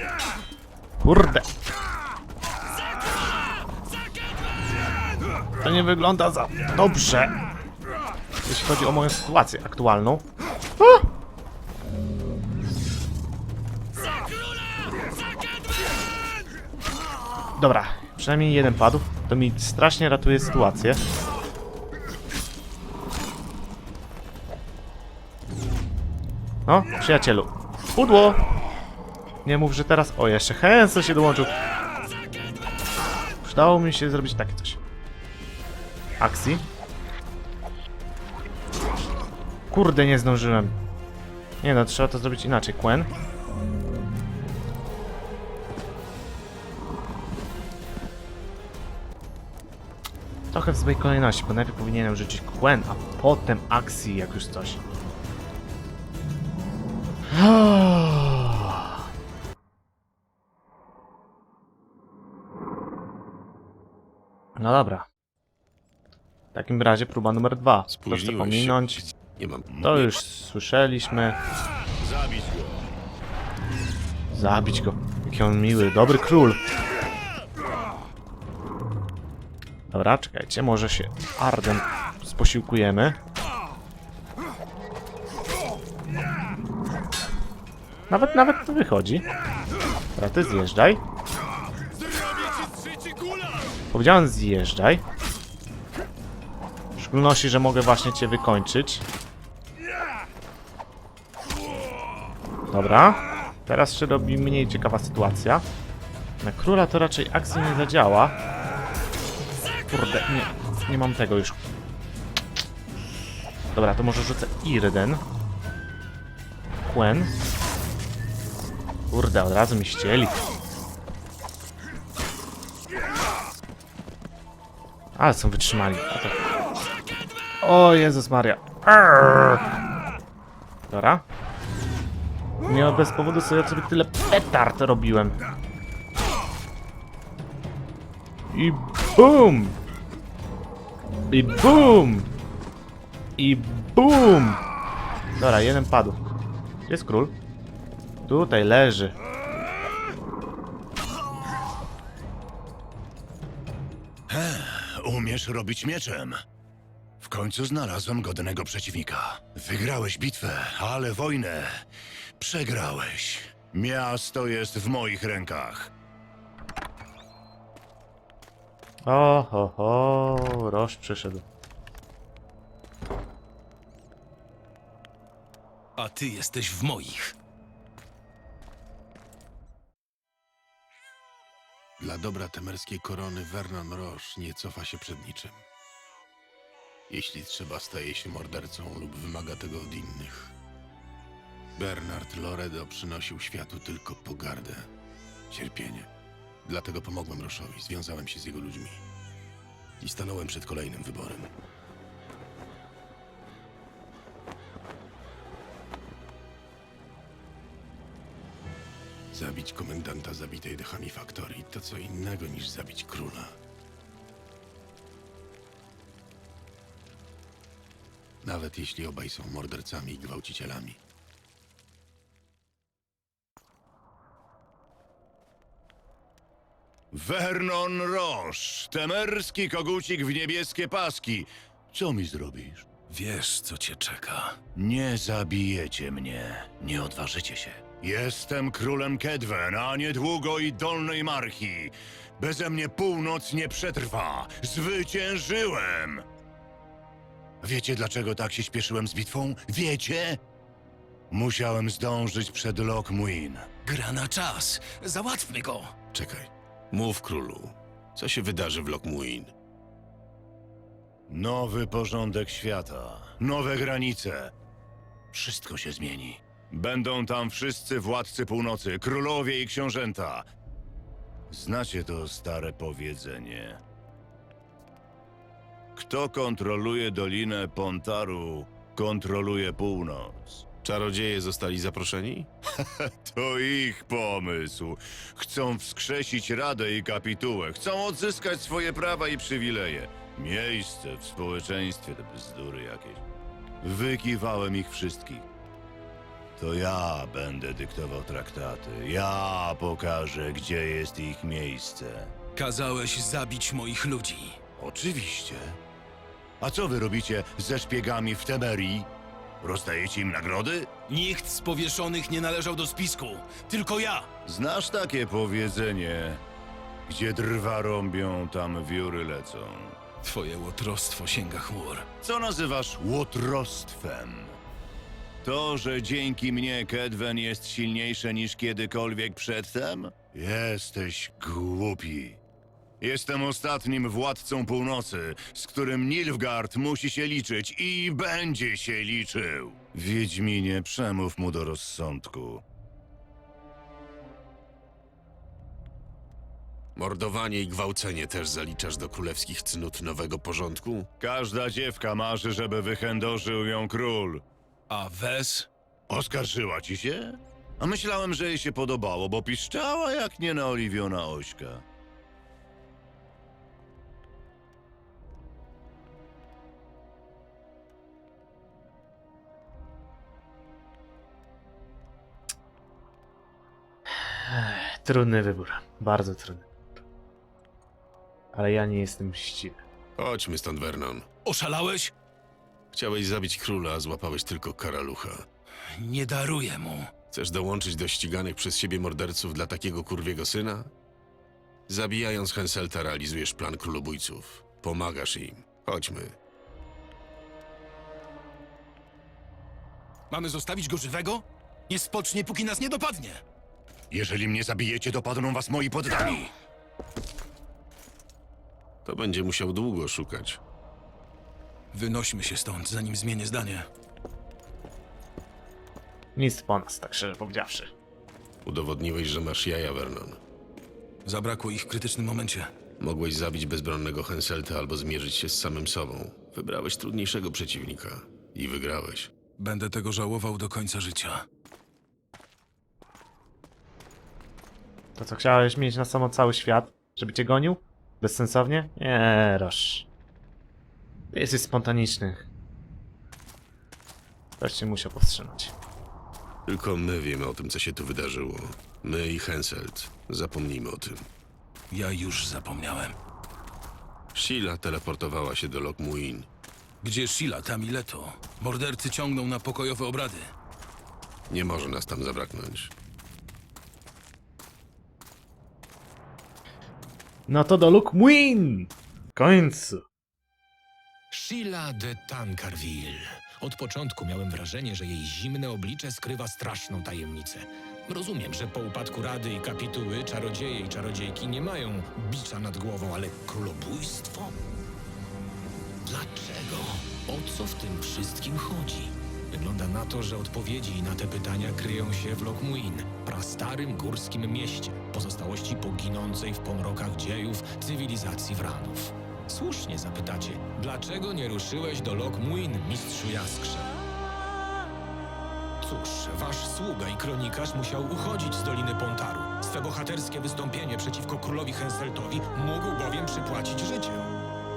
Kurde. To nie wygląda za dobrze. Jeśli chodzi o moją sytuację aktualną. Dobra, przynajmniej jeden padł. To mi strasznie ratuje sytuację. No, przyjacielu. Pudło! Nie mów, że teraz... O, jeszcze Hansel się dołączył. Przydało mi się zrobić takie coś. Akcji. Kurde, nie zdążyłem. Nie no, trzeba to zrobić inaczej. Quen. Trochę w złej kolejności, bo najpierw powinienem rzucić Quen, a potem akcji, jak już coś. No dobra. W takim razie próba numer dwa. Proszę Spóźniłeś pominąć. Nie mam... To już słyszeliśmy. Zabić go! Zabić go. Jaki on miły, dobry król. Dobra, czekajcie, może się Arden sposiłkujemy. Nawet, nawet to wychodzi. Dobra, ty zjeżdżaj. Powiedziałem zjeżdżaj. W szczególności, że mogę właśnie cię wykończyć. Dobra. Teraz się robi mniej ciekawa sytuacja. Na króla to raczej akcja nie zadziała. Kurde, nie, nie mam tego już. Dobra, to może rzucę Irden. Quen. Kurde, od razu mi ścieli. Ale są wytrzymali. O Jezus Maria. Arr. Dobra. Nie bez powodu sobie, sobie tyle petard robiłem. I BUM! I BUM! I BUM! Dobra, jeden padł. Jest król? Tutaj leży. Umiesz robić mieczem. W końcu znalazłem godnego przeciwnika. Wygrałeś bitwę, ale wojnę przegrałeś. Miasto jest w moich rękach. O, ho, ho, Roż przyszedł. A ty jesteś w moich. Dobra temerskiej korony Vernon Roche nie cofa się przed niczym. Jeśli trzeba, staje się mordercą lub wymaga tego od innych. Bernard Loredo przynosił światu tylko pogardę, cierpienie. Dlatego pomogłem Roszowi, związałem się z jego ludźmi i stanąłem przed kolejnym wyborem. Zabić komendanta zabitej dechami faktorii to co innego niż zabić króla. Nawet jeśli obaj są mordercami i gwałcicielami. Vernon Roche, temerski kogucik w niebieskie paski. Co mi zrobisz? Wiesz, co cię czeka. Nie zabijecie mnie, nie odważycie się. Jestem królem Kedwen, a niedługo i Dolnej Marchi. Beze mnie północ nie przetrwa. Zwyciężyłem! Wiecie, dlaczego tak się śpieszyłem z bitwą? Wiecie? Musiałem zdążyć przed Lockmuin. Gra na czas. Załatwmy go. Czekaj. Mów królu. Co się wydarzy w Lokmuin? Nowy porządek świata, nowe granice. Wszystko się zmieni. Będą tam wszyscy władcy północy, królowie i książęta. Znacie to stare powiedzenie. Kto kontroluje Dolinę Pontaru, kontroluje północ. Czarodzieje zostali zaproszeni? To ich pomysł. Chcą wskrzesić Radę i Kapitułę. Chcą odzyskać swoje prawa i przywileje. Miejsce w społeczeństwie, te bzdury jakieś. Wykiwałem ich wszystkich. To ja będę dyktował traktaty. Ja pokażę, gdzie jest ich miejsce. Kazałeś zabić moich ludzi. Oczywiście. A co wy robicie ze szpiegami w Temerii? Rozdajecie im nagrody? Nikt z powieszonych nie należał do spisku. Tylko ja. Znasz takie powiedzenie, gdzie drwa rąbią, tam wióry lecą. Twoje łotrostwo sięga chmur. Co nazywasz łotrostwem? To, że dzięki mnie Kedwen jest silniejsze niż kiedykolwiek przedtem? Jesteś głupi. Jestem ostatnim władcą północy, z którym Nilfgaard musi się liczyć i będzie się liczył. Wiedźminie, przemów mu do rozsądku. Mordowanie i gwałcenie też zaliczasz do królewskich cnót nowego porządku? Każda dziewka marzy, żeby wychędożył ją król. A Wes? Oskarżyła ci się? A myślałem, że jej się podobało, bo piszczała jak nienaoliwiona ośka. Trudny wybór. Bardzo trudny. Ale ja nie jestem mściwy. Chodźmy stąd, Vernon. Oszalałeś? Chciałeś zabić króla, a złapałeś tylko karalucha. Nie daruję mu. Chcesz dołączyć do ściganych przez siebie morderców dla takiego kurwiego syna? Zabijając Henselta realizujesz plan królobójców. Pomagasz im. Chodźmy. Mamy zostawić go żywego? Nie spocznie, póki nas nie dopadnie. Jeżeli mnie zabijecie, dopadną was moi poddani. To będzie musiał długo szukać. Wynośmy się stąd, zanim zmienię zdanie. Nic po nas, tak szczerze powiedziawszy. Udowodniłeś, że masz jaja, Vernon. Zabrakło ich w krytycznym momencie. Mogłeś zabić bezbronnego Henselta albo zmierzyć się z samym sobą. Wybrałeś trudniejszego przeciwnika i wygrałeś. Będę tego żałował do końca życia. To co, chciałeś mieć na samo cały świat? Żeby cię gonił? Bezsensownie? Nie, Roż. Jesteś spontaniczny. Ktoś cię musiał powstrzymać. Tylko my wiemy o tym, co się tu wydarzyło. My i Henselt. Zapomnijmy o tym. Ja już zapomniałem. Sheila teleportowała się do Lokmuin. Gdzie Sheila, tam i Leto? Mordercy ciągną na pokojowe obrady. Nie może nas tam zabraknąć. No to do Luke Win! W końcu. Sheila de Tancarville. Od początku miałem wrażenie, że jej zimne oblicze skrywa straszną tajemnicę. Rozumiem, że po upadku Rady i kapituły czarodzieje i czarodziejki nie mają bicza nad głową, ale królobójstwo? Dlaczego? O co w tym wszystkim chodzi? Wygląda na to, że odpowiedzi na te pytania kryją się w Lokmuin, prastarym górskim mieście, pozostałości poginącej w pomrokach dziejów cywilizacji Wranów. Słusznie zapytacie, dlaczego nie ruszyłeś do Lokmuin, mistrzu Jaskrze? Cóż, wasz sługa i kronikarz musiał uchodzić z Doliny Pontaru. Swe bohaterskie wystąpienie przeciwko królowi Henseltowi mógł bowiem przypłacić życiem.